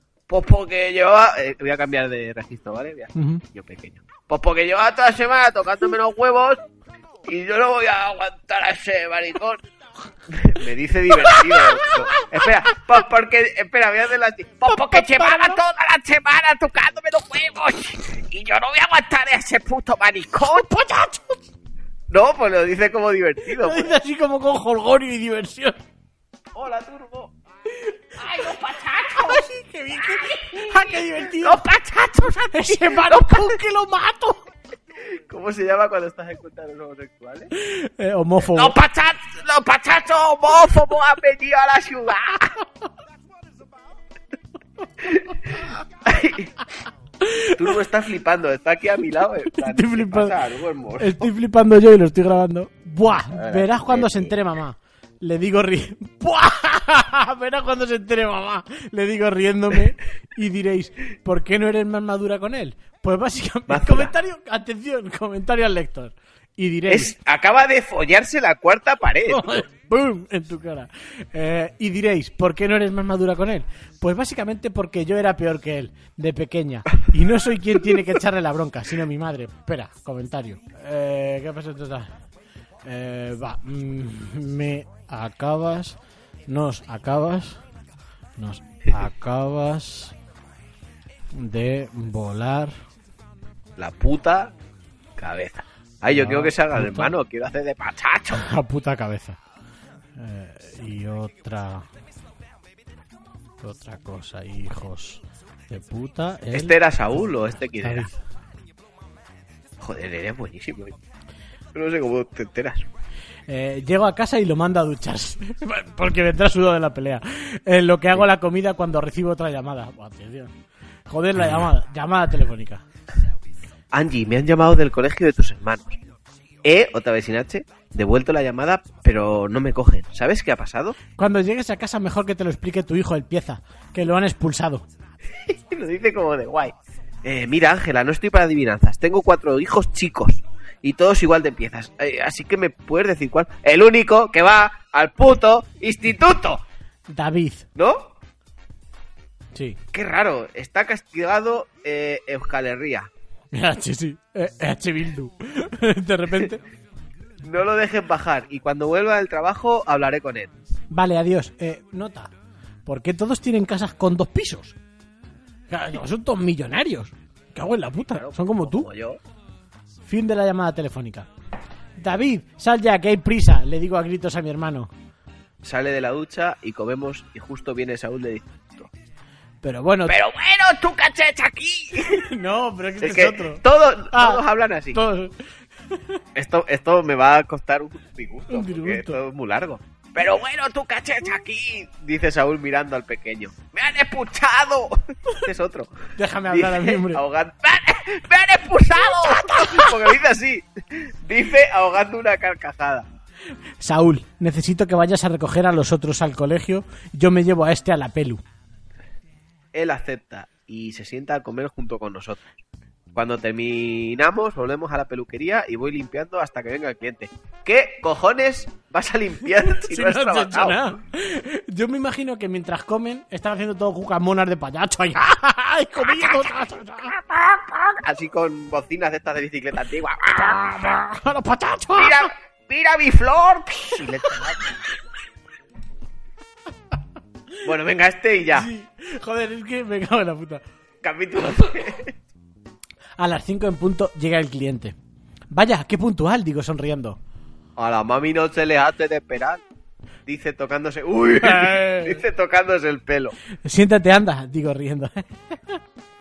Pues porque llevaba. eh, voy a cambiar de registro, ¿vale? Voy a- Ujú. Yo pequeño. Pues porque llevaba toda la semana tocándome los huevos y yo no voy a aguantar a ese maricón. Me dice divertido. esto. espera, pues porque. Espera, voy a hacer la. Pues porque llevaba toda la semana tocándome los huevos y yo no voy a aguantar a ese puto maricón. No, pues lo dice como divertido. Lo pues. dice así como con jolgorio y diversión. Hola, Turbo. ¡Ay, qué bien! Qué, ¡Ah, qué divertido! ¡Los pachachos! ¡Ese maricón que lo mato! ¿Cómo se llama cuando estás en contra de los homosexuales? Eh, homófobo. Los pachachos, los pachachos homófobos han venido a la ciudad. Tú no estás flipando, está aquí a mi lado. en plan, Estoy ¿qué flipando. pasa? Algo hermoso. Estoy flipando yo y lo estoy grabando. Buah, ver, verás cuando eh, se eh. entere mamá. Le digo ri... Buah, verás cuando se entere mamá. Le digo riéndome y diréis, ¿por qué no eres más madura con él? Pues básicamente, Mázala. comentario, atención, comentario al lector. Y diréis, Es- acaba de follarse la cuarta pared. ¡Bum! En tu cara. Eh, y diréis, ¿por qué no eres más madura con él? Pues básicamente porque yo era peor que él, de pequeña. Y no soy quien tiene que echarle la bronca, sino mi madre. Espera, comentario. Eh, ¿Qué pasa entonces? Eh, va. mm, Me acabas. Nos acabas. Nos acabas. De volar. La puta cabeza. Ay, yo La quiero que se haga el puta. hermano, quiero hacer de pachacho. la puta cabeza. Eh, y otra. Otra cosa, hijos de puta. el ¿Este era Saúl o este quién David. era? Joder, eres buenísimo. eh. No sé cómo te enteras. Eh, llego a casa y lo mando a ducharse. Porque vendrá sudado de la pelea. En lo que hago la comida Ah. cuando recibo otra llamada. Buah, tío, tío. Joder, la llamada. Llamada telefónica. Angie, me han llamado del colegio de tus hermanos. He, otra vez sin H, devuelto la llamada, pero no me cogen. ¿Sabes qué ha pasado? Cuando llegues a casa, mejor que te lo explique tu hijo, el pieza, que lo han expulsado. Y lo dice como de guay. Eh, mira, Ángela, no estoy para adivinanzas. Tengo cuatro hijos chicos. Y todos igual de piezas. Eh, así que me puedes decir cuál. El único que va al puto instituto. David. ¿No? Sí. Qué raro. Está castigado eh, Euskal Herria. H, sí. Eh, H. Bildu. De repente. No lo dejes bajar. Y cuando vuelva del trabajo hablaré con él. Vale, adiós. Eh, nota. ¿Por qué todos tienen casas con dos pisos? Claro, son todos millonarios. Cago en la puta. Son como tú. yo. Fin de la llamada telefónica. David, sal ya, que hay prisa. Le digo a gritos a mi hermano. Sale de la ducha y comemos y justo viene Saúl de instituto. Pero bueno, Pero bueno, tú cachés aquí. no, pero es que Es este que es otro. todos, Ah. todos hablan así. Todos- Esto, esto me va a costar un disgusto, Un porque disgusto. esto es muy largo. Pero bueno, tú cachés aquí, dice Saúl mirando al pequeño. ¡Me han expulsado! Este es otro. Déjame hablar a mí, Dice, oh. hombre. ahogando- ¡Me han- ¡Me han expulsado! Porque dice así. Dice ahogando una carcajada. Saúl, necesito que vayas a recoger a los otros al colegio. Yo me llevo a este a la pelu. Él acepta y se sienta a comer junto con nosotros. Cuando terminamos, volvemos a la peluquería y voy limpiando hasta que venga el cliente. ¿Qué cojones vas a limpiar si, no has has hecho trabajado? nada. Yo me imagino que mientras comen están haciendo todo cucamonas de payacho. Ay, ¡Ay, comida! Así con bocinas de estas de bicicleta antigua. ¡Ah! ¡A los patachos! ¡Mira, mira mi flor! Y le- bueno, venga, este y ya. Sí. Joder, es que me cago en la puta. Capítulo. A las 5 en punto llega el cliente. Vaya, qué puntual, digo sonriendo. A la mami no se le hace de esperar. Dice tocándose. ¡Uy! Eh. Dice tocándose el pelo. Siéntate, anda, digo riendo.